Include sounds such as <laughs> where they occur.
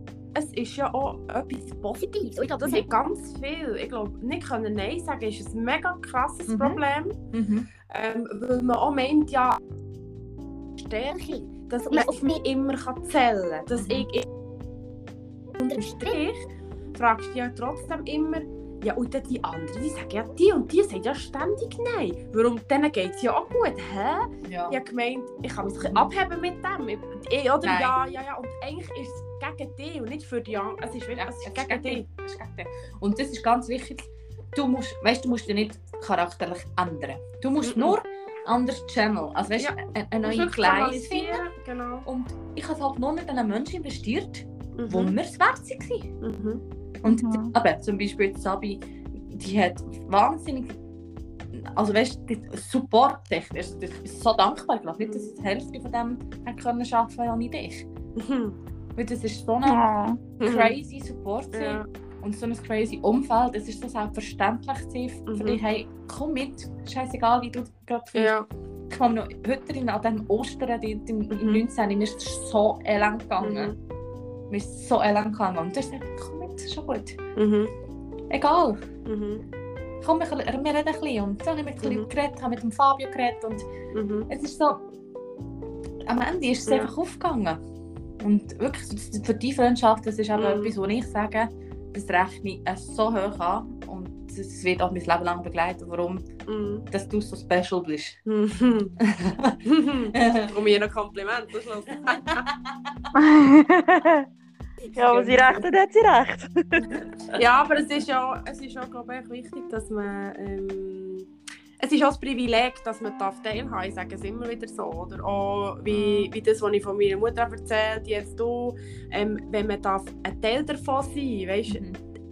es ist ja auch etwas Positives. Ich glaube, das sind ganz viel. Ich glaube, nicht können Nein sagen ist ein mega krasses Mhm. Problem. Mhm. Ähm, weil man auch meint, ja, Stärke, dass man auf mich immer kann zählen kann. Dass Mhm. ich Unter dem Strich. ich fragst du ja trotzdem immer, ja, und dann die anderen, die sagen ja, die und die sagen ja ständig Nein. Warum? Denen geht es ja auch gut. Hä? Ja. Ich habe gemeint, ich kann mich ein abheben mit dem. Ich, ich, oder? Nein. Ja, ja, ja. Und eigentlich ist es gegen dich und nicht für die anderen. Es ist, wirklich, es ist gegen dich. Ist gegen dich. Und das ist ganz wichtig. Du musst, weißt, du musst dich nicht charakterlich ändern. Du musst Mhm. nur anders Channel. Also weißt, Ja. eine, eine neue Gleis finden. Genau. Und ich habe halt nur in einen Menschen investiert, Mhm. wo mir es wert waren. Mhm. Und Mhm. aber zum Beispiel Sabi, die hat wahnsinnig, also weißt du, Support. Also, ich bin so dankbar. Ich glaube nicht, dass ich die Hälfte von dem hätte können schaffen ohne dich. Mhm. Weil das ist so ein Ja. crazy Support. Ja. und so ein crazy Umfeld. Es ist so selbstverständlich für Mhm. dich, hey, komm mit, scheißegal wie du gerade fühlst. Ja. Ich komme noch heute in, an diesem Ostern, die, die, im Mhm. 19. mir ist so elend gegangen. Mhm. Mir ist so elend gegangen. Und du hast gesagt, komm ist schon gut. Mhm. Egal. Mhm. komm, wir, wir reden ein bisschen. Und dann habe ich mit, Mhm. mhm. geredet, habe mit dem Fabio geredet und Mhm. es ist so, am Ende ist es Ja. einfach aufgegangen. Und wirklich, so- für die Freundschaft, das ist auch Mhm. etwas, wo ich sage, das rechne ich äh, so hoch an und es wird auch mein Leben lang begleiten, warum Mhm. dass du so special bist. <laughs> Mhm. <laughs> <laughs> Und mir noch Kompliment. Ja, aber sie recht hat, hat sie recht. <laughs> ja, aber es ist ja, es ist ja glaube ich, wichtig, dass man. Ähm, es ist auch das Privileg, dass man darf teilhaben darf. Ich sage es immer wieder so. Oder auch wie, wie das, was ich von meiner Mutter erzählt jetzt du. Ähm, wenn man darf ein Teil davon sein weißt, Mhm.